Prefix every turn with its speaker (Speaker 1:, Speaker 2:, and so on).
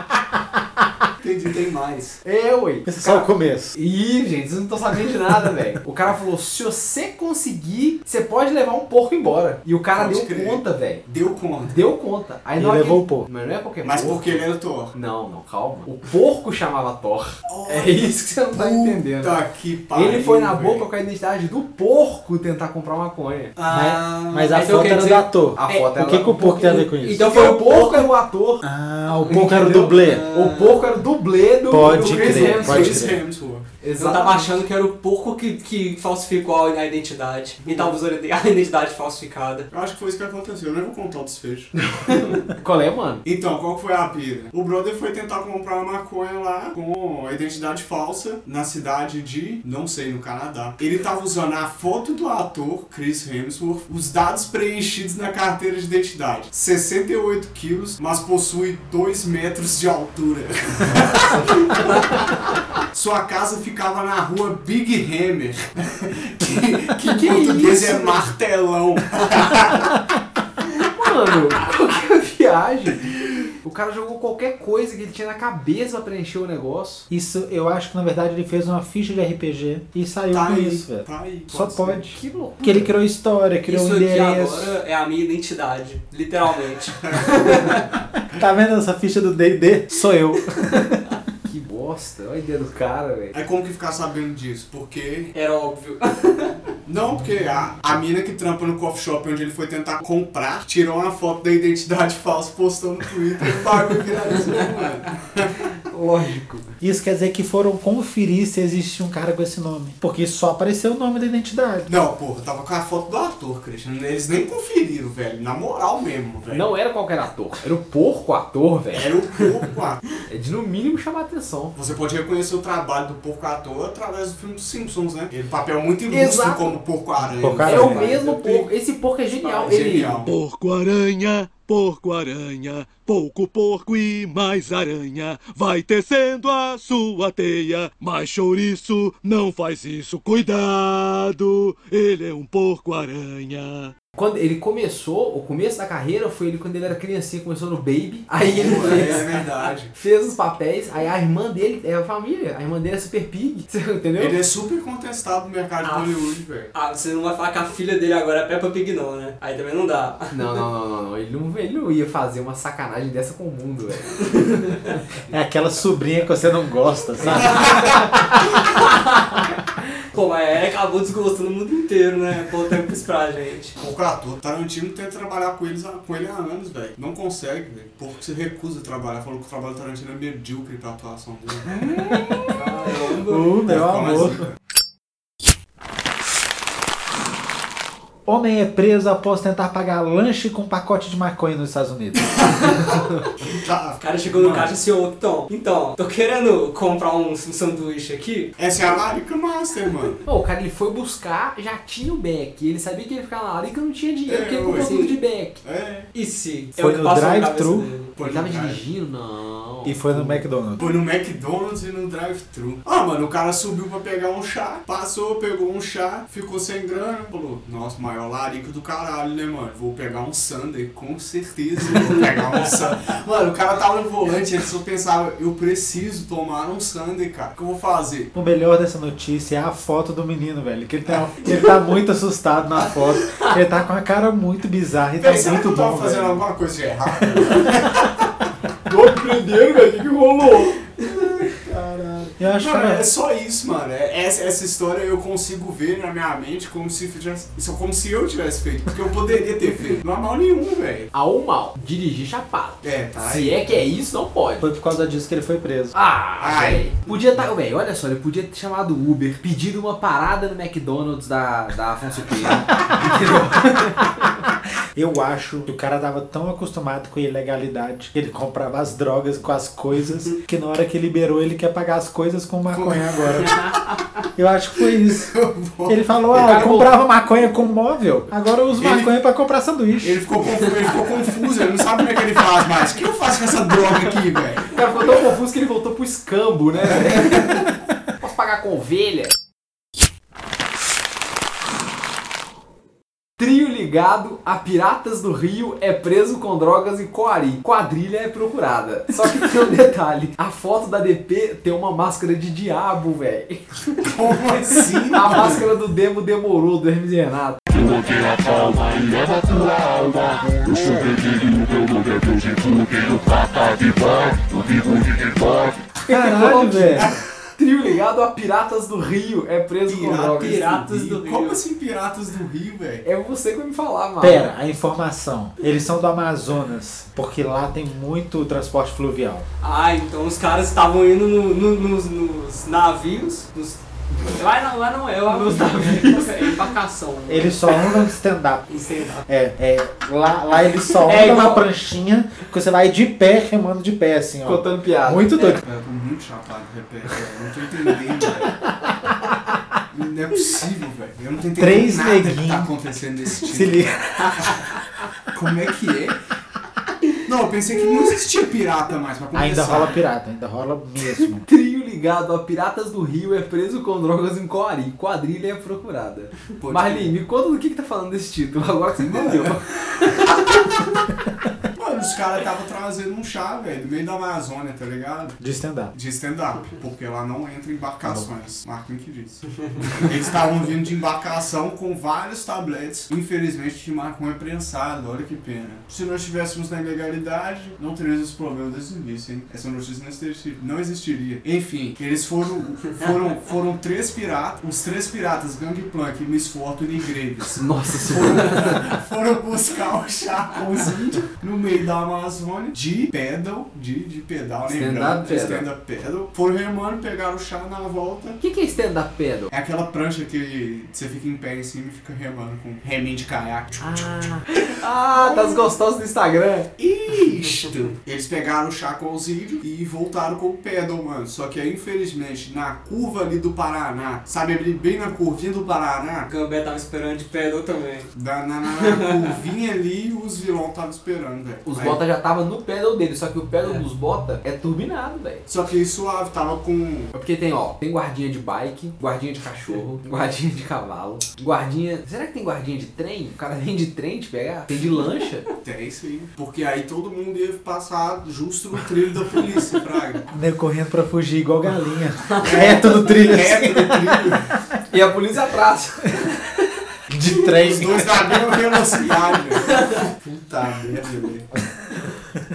Speaker 1: Entendi, tem mais.
Speaker 2: É, ué.
Speaker 3: Esse é só o começo.
Speaker 2: Ih, gente, vocês não estão sabendo de nada, velho. O cara falou: se você conseguir, você pode levar um porco embora. E o cara
Speaker 1: Pode
Speaker 2: deu
Speaker 1: crer.
Speaker 2: conta, velho.
Speaker 1: Deu conta.
Speaker 2: Deu conta. Aí
Speaker 3: Ele
Speaker 2: na hora que
Speaker 3: levou
Speaker 2: ele-
Speaker 3: o porco.
Speaker 2: Mas não é qualquer
Speaker 1: Mas
Speaker 2: porco.
Speaker 1: porque ele era Thor.
Speaker 2: Não, não, calma. O porco chamava Thor. É isso que você não tá entendendo.
Speaker 1: Puta que pariu.
Speaker 2: ele foi na
Speaker 1: velho.
Speaker 2: boca com a identidade do porco tentar comprar maconha.
Speaker 1: Ah,
Speaker 3: né? Mas a
Speaker 4: Então
Speaker 3: foto
Speaker 4: quer
Speaker 3: era do
Speaker 4: dizer-
Speaker 3: ator.
Speaker 2: A foto
Speaker 3: Ah, é,
Speaker 2: é
Speaker 3: O que, que o porco é
Speaker 4: Ah,
Speaker 3: tem a ver com isso?
Speaker 2: Então foi Ah, o porco era o ator.
Speaker 3: Ah, o porco era o
Speaker 2: Entendeu? É.
Speaker 3: dublê.
Speaker 2: O porco era o dublê do,
Speaker 3: Pode
Speaker 2: do Chris
Speaker 3: crer,
Speaker 2: Hemsworth.
Speaker 3: pode
Speaker 1: Chris
Speaker 3: crer. tá
Speaker 1: Hemsworth.
Speaker 4: Eu tava
Speaker 2: Exatamente.
Speaker 4: achando que era o porco que, que falsificou a identidade. E tava usando a identidade falsificada.
Speaker 1: Eu acho que foi isso que aconteceu, eu nem vou contar o desfecho.
Speaker 2: Qual é, mano?
Speaker 1: Então, qual que foi a pira? O brother foi tentar comprar uma maconha lá com a identidade falsa na cidade de, não sei, no Canadá. Ele tava usando a foto do ator, Chris Hemsworth, os dados preenchidos na carteira de identidade. 68 quilos, mas possui 2 metros de altura. Sua casa ficava na rua Big Hammer, que, que,
Speaker 2: Que
Speaker 1: em português
Speaker 2: isso,
Speaker 1: é
Speaker 2: né?
Speaker 1: martelão.
Speaker 3: É
Speaker 2: Mano, qualquer viagem. O cara jogou qualquer coisa que ele tinha na cabeça pra preencher o negócio.
Speaker 3: Isso, eu acho que na verdade ele fez uma ficha de RPG e saiu
Speaker 1: Tá
Speaker 3: com
Speaker 1: aí,
Speaker 3: isso, velho.
Speaker 1: tá aí.
Speaker 3: Só
Speaker 1: ser.
Speaker 3: pode.
Speaker 2: Que louco.
Speaker 3: Porque ele criou história, criou
Speaker 4: Isso
Speaker 3: um
Speaker 4: aqui
Speaker 3: endereço.
Speaker 4: agora é a minha identidade, literalmente.
Speaker 3: Tá vendo essa ficha do D&D? Sou eu.
Speaker 2: Que bosta. Olha a ideia do cara, velho.
Speaker 1: Aí como que ficar sabendo disso? Porque
Speaker 4: Era óbvio.
Speaker 1: Não, porque a, a mina que trampa no coffee shop onde ele foi tentar comprar tirou uma foto da identidade falsa, postou no Twitter e o bagulho viralizou, mano.
Speaker 2: Lógico.
Speaker 3: Isso quer dizer que foram conferir se existia um cara com esse nome. Porque só apareceu o nome da identidade.
Speaker 1: Não, porra, eu tava com a foto do ator, Christian. Eles nem conferiram, velho. Na moral mesmo, velho.
Speaker 2: Não era qualquer ator, era o porco ator, velho.
Speaker 1: Era o porco ator.
Speaker 2: É de no mínimo chamar atenção.
Speaker 1: Você pode reconhecer o trabalho do porco ator através do filme dos Simpsons, né? Ele papel muito ilustre
Speaker 2: Exato.
Speaker 1: como porco aranha.
Speaker 3: Porco
Speaker 2: É
Speaker 3: aranha.
Speaker 2: o mesmo porco. Esse porco é genial. Ele
Speaker 1: Genial.
Speaker 5: Porco-aranha, porco-aranha, pouco porco e mais aranha. Vai tecendo a sua teia, mas chouriço não faz isso, cuidado, ele é um porco-aranha.
Speaker 2: Quando ele começou, o começo da carreira foi ele quando ele era criancinha, começou no Baby. Aí ele
Speaker 1: Porra,
Speaker 2: fez,
Speaker 1: É verdade.
Speaker 2: fez os papéis, aí a irmã dele, é a família, a irmã dele é Super Pig, você entendeu?
Speaker 1: Ele é super contestado no mercado de
Speaker 4: Ah.
Speaker 1: Hollywood, velho.
Speaker 4: Ah, você não vai falar que a filha dele agora é Peppa Pig não, né? Aí também não dá.
Speaker 2: Não, não, não, não, não. Ele, não, ele não ia fazer uma sacanagem dessa com o mundo, velho.
Speaker 3: É aquela sobrinha que você não gosta, sabe?
Speaker 4: Pô, mas aí acabou desgostando o mundo inteiro, né? Pô, tempo isso pra gente.
Speaker 1: Porco ator. Tarantino tenta trabalhar com, eles, com ele há anos, velho. Não consegue, velho. Porco se recusa a trabalhar. Falou que o trabalho do Tarantino é medíocre pra atuação dele.
Speaker 3: Ah,
Speaker 4: Caramba.
Speaker 3: Uh, meu
Speaker 1: Como
Speaker 3: amor.
Speaker 1: assim, cara?
Speaker 3: Homem é preso após tentar pagar lanche com pacote de maconha nos Estados Unidos.
Speaker 1: Tá.
Speaker 4: O cara chegou no caixa e disse, ô, então, então, tô querendo comprar um, um sanduíche aqui.
Speaker 1: Essa é a Larica Master, mano.
Speaker 2: Pô, o cara ele foi buscar, já tinha o Beck. Ele sabia que ele ia ficar na larica, não tinha dinheiro, porque ele
Speaker 1: É,
Speaker 2: comprou
Speaker 1: assim,
Speaker 2: tudo de Beck.
Speaker 1: É.
Speaker 4: E se?
Speaker 3: Foi
Speaker 4: o que
Speaker 3: no
Speaker 4: passou na
Speaker 3: drive-thru?
Speaker 4: cabeça dele.
Speaker 1: Pô,
Speaker 2: Ele tava
Speaker 1: no cara-
Speaker 2: dirigindo? Não.
Speaker 3: E foi no McDonald's.
Speaker 1: Foi no McDonald's e no drive-thru. Ah, mano, o cara subiu pra pegar um chá, passou, pegou um chá, ficou sem grana, falou, nossa, maior larico do caralho, né, mano? Vou pegar um sundae, com certeza vou pegar um sundae. Mano, o cara tava no volante, ele só pensava, eu preciso tomar um sundae, cara. O que eu vou fazer?
Speaker 3: O melhor dessa notícia é a foto do menino, velho. Que ele tá, ele tá muito assustado na foto. Ele tá com a cara muito bizarra e tá
Speaker 1: Véi, será que
Speaker 3: muito
Speaker 1: eu tava
Speaker 3: bom,
Speaker 1: fazendo
Speaker 3: velho.
Speaker 1: alguma coisa de errado? Tô primeiro, velho, o que que rolou?
Speaker 3: Eu acho que
Speaker 1: Mano,
Speaker 3: era-
Speaker 1: é só isso, mano. É- Essa, essa história eu consigo ver na minha mente como se, fizesse- isso- como se eu tivesse feito. Porque eu poderia ter feito. Não há mal nenhum, velho.
Speaker 2: Ao mal, dirigir chapado.
Speaker 1: É, tá. aí.
Speaker 2: Se é que é isso, não pode.
Speaker 3: foi por causa disso que ele foi preso.
Speaker 2: Ah,
Speaker 1: Ai.
Speaker 2: velho. Podia estar. Tá, velho, olha só, ele podia ter chamado o Uber, pedido uma parada no McDonald's da, da Afonso Pena. entendeu?
Speaker 3: Eu acho que o cara tava tão acostumado com a ilegalidade que ele comprava as drogas com as coisas que na hora que liberou ele quer pagar as coisas com maconha agora. Eu acho que foi isso. Ele falou, ah,
Speaker 2: cara
Speaker 3: eu comprava maconha com móvel, agora eu uso
Speaker 1: Ele-
Speaker 3: maconha pra comprar sanduíche.
Speaker 1: Ele ficou, confuso, ele ficou confuso, ele não sabe como é que ele faz mais. O que eu faço com essa droga aqui, velho?
Speaker 2: o cara ficou tão confuso que ele voltou pro escambo, né? velho? Posso pagar com ovelha? Trio ligado a Piratas do Rio é preso com drogas em Coari. Quadrilha é procurada. Só que tem um detalhe: a foto da DP tem uma máscara de diabo, velho.
Speaker 1: Como assim?
Speaker 2: A máscara do Demo demorou, do Hermes e Renato.
Speaker 3: Caralho, velho.
Speaker 2: Trio ligado a Piratas do Rio é preso com
Speaker 1: Piratas,
Speaker 2: drogas.
Speaker 4: Piratas do Rio.
Speaker 1: Como assim Piratas do Rio, velho?
Speaker 2: É você que vai me falar, mano.
Speaker 3: Pera, a informação. Eles são do Amazonas, porque lá tem muito transporte fluvial.
Speaker 4: Ah, então os caras estavam indo no- no- nos, nos navios, nos... Lá não, lá não é, lá nos navios. É embarcação. né?
Speaker 3: Eles só andam de stand-up.
Speaker 4: Sei lá.
Speaker 3: É, é. Lá, lá eles só
Speaker 4: É
Speaker 3: andam na
Speaker 4: igual-
Speaker 3: pranchinha, que você vai de pé, remando de pé, assim, ó.
Speaker 2: Contando piada.
Speaker 3: Muito doido.
Speaker 1: Eu tô muito chapado, repete, velho. Eu Não tô entendendo, velho. Não é possível, velho. Eu não tô entendendo
Speaker 3: Três
Speaker 1: nada que
Speaker 3: neguinho.
Speaker 1: tá acontecendo nesse
Speaker 3: Se
Speaker 1: time.
Speaker 3: liga.
Speaker 1: Como é que é? Não, eu pensei que não existia pirata mais pra começar.
Speaker 3: Ah, Ainda rola pirata, ainda rola mesmo.
Speaker 2: Trio ligado a Piratas do Rio é preso com drogas em Coari. Quadrilha é procurada.
Speaker 1: Pode
Speaker 2: Marlene, me conta do que, que tá falando desse título, agora que você entendeu.
Speaker 1: Mano, os caras estavam trazendo um chá, velho, do meio da Amazônia, tá ligado?
Speaker 3: De stand-up.
Speaker 1: De stand-up, porque lá não entra embarcações. Marquinhos que disse. Eles estavam vindo de embarcação com vários tabletes, infelizmente de maconha prensado, olha que pena. Se nós estivéssemos na ilegalidade, não teríamos esse problema desse início, hein? Essa notícia não existiria. Não existiria. Enfim, eles foram, foram, foram três piratas, os três piratas, Gangplank, Miss Fortune e Graves.
Speaker 2: Nossa senhora.
Speaker 1: Foram- foram buscar o chá com os índios no meio da da Amazônia de pedal, de, de pedal,
Speaker 2: Stand-up
Speaker 1: lembrando,
Speaker 2: pedal.
Speaker 1: stand-up pedal. Foram remando, pegaram o chá na volta.
Speaker 2: O que, que é stand-up pedal?
Speaker 1: É aquela prancha que você fica em pé em cima e fica remando com reminho de caiaque. tipo,
Speaker 2: Ah, ah das gostosas do Instagram.
Speaker 1: Isto! Eles pegaram o chá com os índios e voltaram com o pedal, mano. Só que aí, infelizmente, na curva ali do Paraná, sabe ali bem na curvinha do Paraná?
Speaker 4: A Gambé tava esperando de pedal também.
Speaker 1: Da, na, na, na curvinha ali, os vilões estavam esperando, velho.
Speaker 2: Os
Speaker 1: Aí-
Speaker 2: Bota já tava no pedal dele, só que o pedal dos Bota é turbinado, velho.
Speaker 1: Só que suave, tava com.
Speaker 2: É porque tem, ó, tem guardinha de bike, guardinha de cachorro, guardinha de cavalo, guardinha. Será que tem guardinha de trem? O cara vem de trem te pegar? Tem de lancha?
Speaker 1: É isso aí. Porque aí todo mundo ia passar justo no trilho da polícia, Praga.
Speaker 3: Nego correndo pra fugir igual galinha. Reto no trilho. assim.
Speaker 1: Reto no trilho.
Speaker 2: e a polícia atrás.
Speaker 3: De
Speaker 1: Os
Speaker 3: trem.
Speaker 1: dois na mesma velocidade. velho. Puta merda, velho.